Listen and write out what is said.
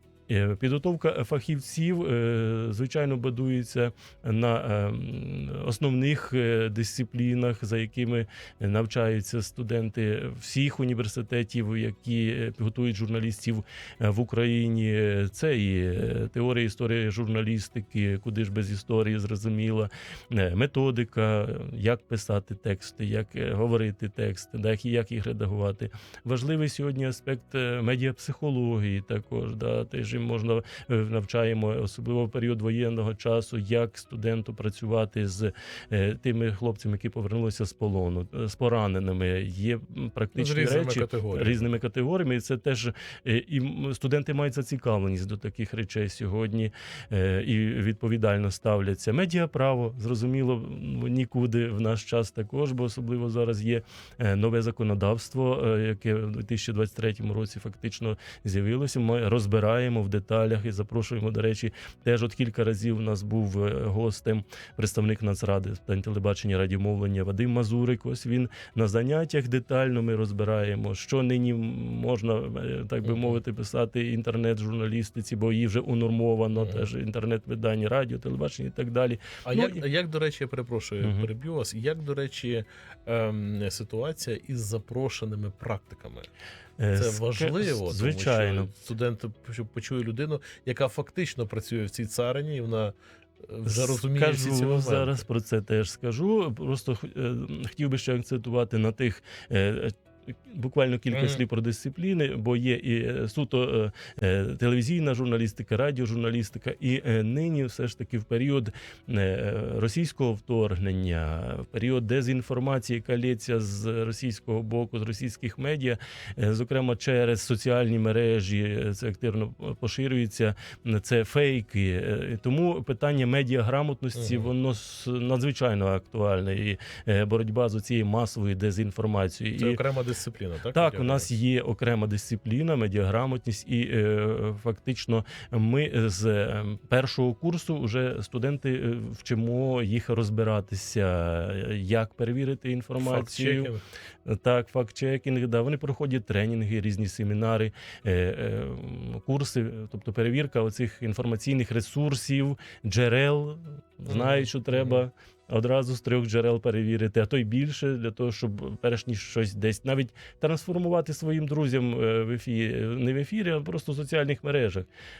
Е, Підготовка фахівців, е, звичайно, будується на е, основних дисциплінах, за якими навчаються студенти всіх університетів, які е, готують журналістів в Україні. Це і теорія історії журналістики, куди ж без історії зрозуміло, е, методика, як писати тексти, як говорити тексти, да, як, їх редагувати. Важливий сьогодні аспект медіапсихології також. Да, теж їм можна е, навчаємо, особливо в період воєнного часу, як студенту працювати з е, тими хлопцями, які повернулися з полону, е, з пораненими. Є м, З практичні різними речі категоріями. різними категоріями. І це теж і студенти мають зацікавленість до таких речей сьогодні і відповідально ставляться. Медіаправо зрозуміло нікуди в наш час також, бо особливо зараз є нове законодавство, яке в 2023 році фактично з'явилося. Ми розбираємо в деталях і запрошуємо. До речі, теж от кілька разів у нас був е, гостем представник Нацради з телебачення радіомовлення Вадим Мазурик. Ось він на заняттях детально ми розбираємо, що нині можна, е, так би мовити, писати інтернет-журналістиці, бо її вже унормовано, Мгм. теж інтернет-видання, радіо, телебачення і так далі. А Ну, як, і- як, до речі, я перепрошую, Мгм. переб'ю вас, як, до речі, ем, ситуація із запрошеними практиками? Е, Це важливо, звичайно. тому що студент щоб почує людину, яка фактично працює в цій царині, і вона е, вже розуміє всі ці моменти. зараз про це теж скажу. Просто е, хотів би ще акцентувати на тих. Буквально кілька Мгм. слів про дисципліни, бо є і е, суто е, е, телевізійна журналістика, радіожурналістика, і нині все ж таки в період російського вторгнення, в період дезінформації, яка лється з російського боку, з російських медіа, зокрема через соціальні мережі, це активно поширюється. Це фейки. Тому питання медіаграмотності Мгм. воно надзвичайно актуальне. І боротьба з цією масовою дезінформацією. Це І окрема дисципліна, так? так, у нас є окрема дисципліна, медіаграмотність, і е, фактично ми з е, першого курсу вже студенти е, вчимо їх розбиратися, як перевірити інформацію. Факт-чекінг. Так, факт-чекінг, да, вони проходять тренінги, різні семінари, е, е, курси, тобто перевірка оцих інформаційних ресурсів, джерел. Знають, що треба одразу з трьох джерел перевірити, а то й більше, для того, щоб перш ніж щось десь навіть трансформувати своїм друзям е, в ефірі, не в ефірі, а просто в соціальних мережах.